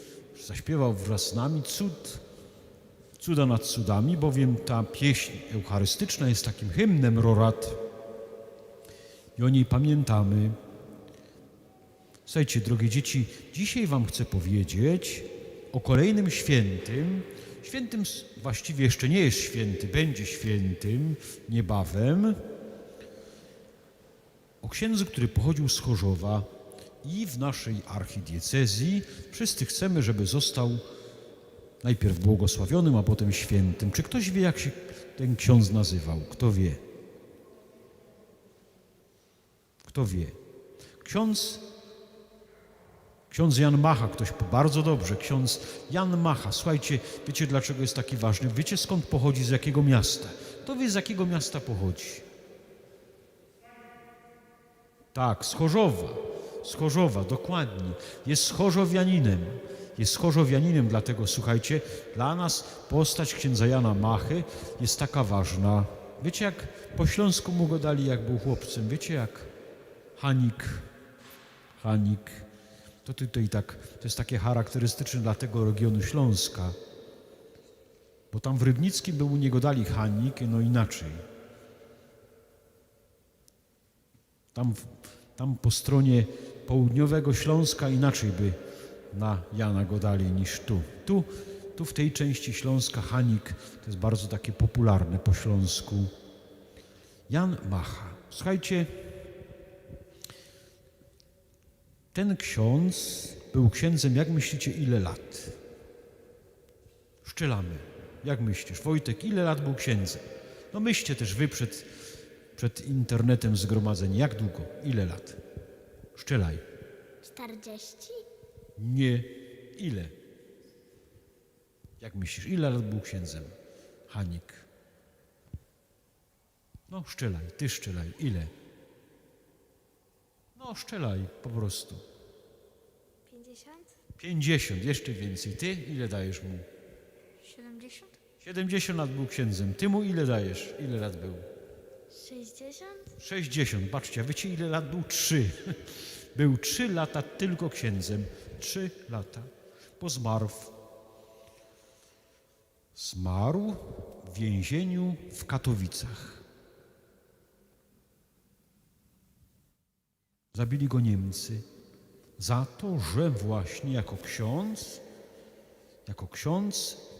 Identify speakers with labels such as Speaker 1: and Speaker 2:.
Speaker 1: zaśpiewał wraz z nami cud, cuda nad cudami, bowiem ta pieśń eucharystyczna jest takim hymnem rorat i o niej pamiętamy. Słuchajcie, drogie dzieci, dzisiaj Wam chcę powiedzieć o kolejnym świętym. Świętym właściwie jeszcze nie jest święty, będzie świętym niebawem. O księdzu, który pochodził z Chorzowa i w naszej archidiecezji wszyscy chcemy, żeby został najpierw błogosławionym, a potem świętym. Czy ktoś wie, jak się ten ksiądz nazywał? Kto wie? Kto wie? Ksiądz Ksiądz Jan Macha, ktoś bardzo dobrze, ksiądz Jan Macha. Słuchajcie, wiecie dlaczego jest taki ważny? Wiecie skąd pochodzi, z jakiego miasta? To wie, z jakiego miasta pochodzi? Tak, z Chorzowa. Z Chorzowa, dokładnie. Jest Chorzowianinem. Jest Chorzowianinem, dlatego słuchajcie, dla nas postać księdza Jana Machy jest taka ważna. Wiecie, jak po śląsku mu go dali, jak był chłopcem? Wiecie, jak Hanik, Hanik. To tutaj tak, to jest takie charakterystyczne dla tego regionu Śląska. Bo tam w Rybnickim był u niego dali Hanik, no inaczej. Tam, tam po stronie południowego Śląska inaczej by na Jana go dali niż tu. Tu, tu w tej części Śląska Hanik to jest bardzo takie popularne po śląsku. Jan Macha. Słuchajcie, ten ksiądz był księdzem, jak myślicie, ile lat? Szczelamy. Jak myślisz? Wojtek, ile lat był księdzem? No myślcie też wy przed, przed internetem zgromadzeni. Jak długo? Ile lat? Szczelaj.
Speaker 2: 40?
Speaker 1: Nie. Ile? Jak myślisz, ile lat był księdzem? Hanik. No, szczelaj, ty szczelaj. Ile? No, szczelaj po prostu.
Speaker 2: 50?
Speaker 1: 50, jeszcze więcej. Ty ile dajesz mu?
Speaker 2: 70?
Speaker 1: 70 lat był księdzem. Ty mu ile dajesz? Ile lat był?
Speaker 2: 60?
Speaker 1: 60. Patrzcie, wiecie ile lat był? Trzy. Był trzy lata tylko księdzem. Trzy lata. Bo zmarł. Zmarł w więzieniu w Katowicach. Zabili go Niemcy za to, że właśnie jako ksiądz, jako ksiądz